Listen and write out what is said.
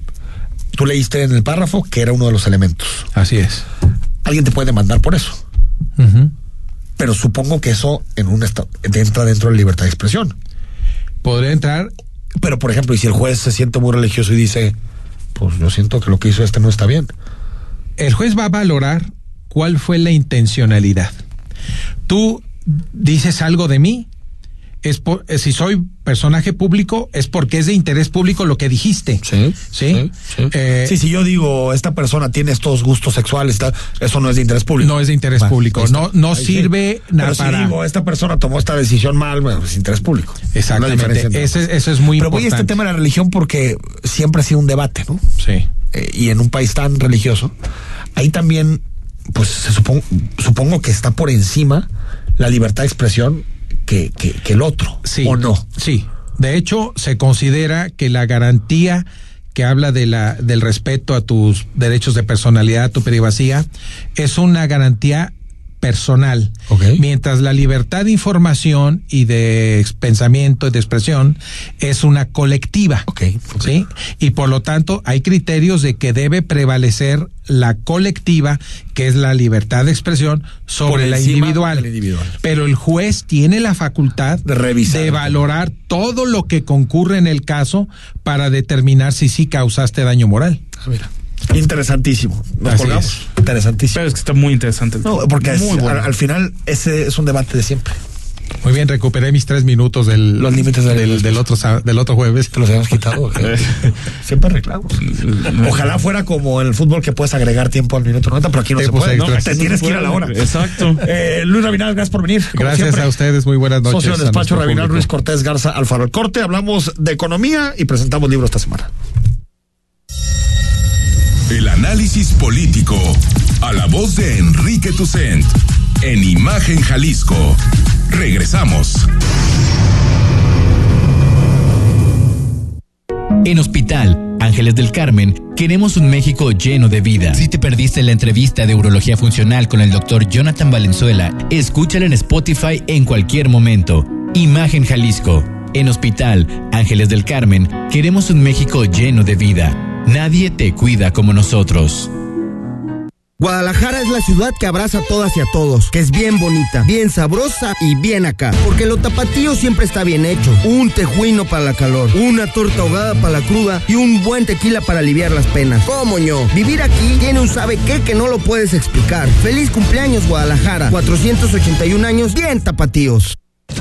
tú leíste en el párrafo que era uno de los elementos. Así es. Alguien te puede demandar por eso. Pero supongo que eso en un entra dentro de la libertad de expresión. Podría entrar, Pero, por ejemplo, y si el juez se siente muy religioso y dice, pues yo siento que lo que hizo este no está bien. el juez va a valorar cuál fue la intencionalidad. Tú dices algo de mí, es por, eh, si soy personaje público, es porque es de interés público lo que dijiste. Sí. ¿Sí? Eh, sí, si yo digo, esta persona tiene estos gustos sexuales, tal, eso no es de interés público. No es de interés Bueno, público. está. No, no Ahí sí. sirve nada Pero si para. digo, esta persona tomó esta decisión mal, bueno, es interés público. Exactamente. Ese- eso es muy Pero voy a este importante. tema de la religión porque siempre ha sido un debate, ¿no? Sí. Eh, y en un país tan religioso, ahí también, pues se supon- supongo que está por encima la libertad de expresión que, que, que el otro, Sí. ¿o no? Sí. De hecho, se considera que la garantía que habla de la, del respeto a tus derechos de personalidad, a tu privacidad, es una garantía personal. Mientras la libertad de información y de pensamiento y de expresión es una colectiva. ¿Sí? Y por lo tanto, hay criterios de que debe prevalecer la colectiva, que es la libertad de expresión, sobre la individual. Pero el juez tiene la facultad De revisar. de valorar todo lo que concurre en el caso para determinar si sí causaste daño moral. Ah, mira. Interesantísimo. Nos Así colgamos. es. Interesantísimo. Pero es que está muy interesante. No, porque es- bueno. al, al final ese es un debate de siempre. Muy bien, recuperé mis tres minutos del, Los límites del- del, del otro, del otro jueves. Te los habíamos quitado. siempre reclamos. Ojalá fuera como en el fútbol que puedes agregar tiempo al minuto 90, pero aquí no Tiempos se puede. ¿no? Te tienes que ir a la hora. Exacto. Eh, Luis Rabinal, gracias por venir. como Gracias siempre. a ustedes, muy buenas noches. Socio del despacho Rabinal público. Ruiz Cortés Garza Alfaro. El corte, hablamos de economía y presentamos libro esta semana. El análisis político. A la voz de Enrique Tucent. En Imagen Jalisco. Regresamos. En Hospital Ángeles del Carmen queremos un México lleno de vida. Si te perdiste la entrevista de Urología Funcional con el doctor Jonathan Valenzuela, escúchala en Spotify en cualquier momento. Imagen Jalisco. En Hospital Ángeles del Carmen queremos un México lleno de vida. Nadie te cuida como nosotros. Guadalajara es la ciudad que abraza a todas y a todos, que es bien bonita, bien sabrosa y bien acá. Porque lo tapatío siempre está bien hecho. Un tejuino para la calor, una torta ahogada para la cruda y un buen tequila para aliviar las penas. ¿Cómo ño? Vivir aquí tiene un sabe qué que no lo puedes explicar. Feliz cumpleaños Guadalajara, 481 años bien tapatíos.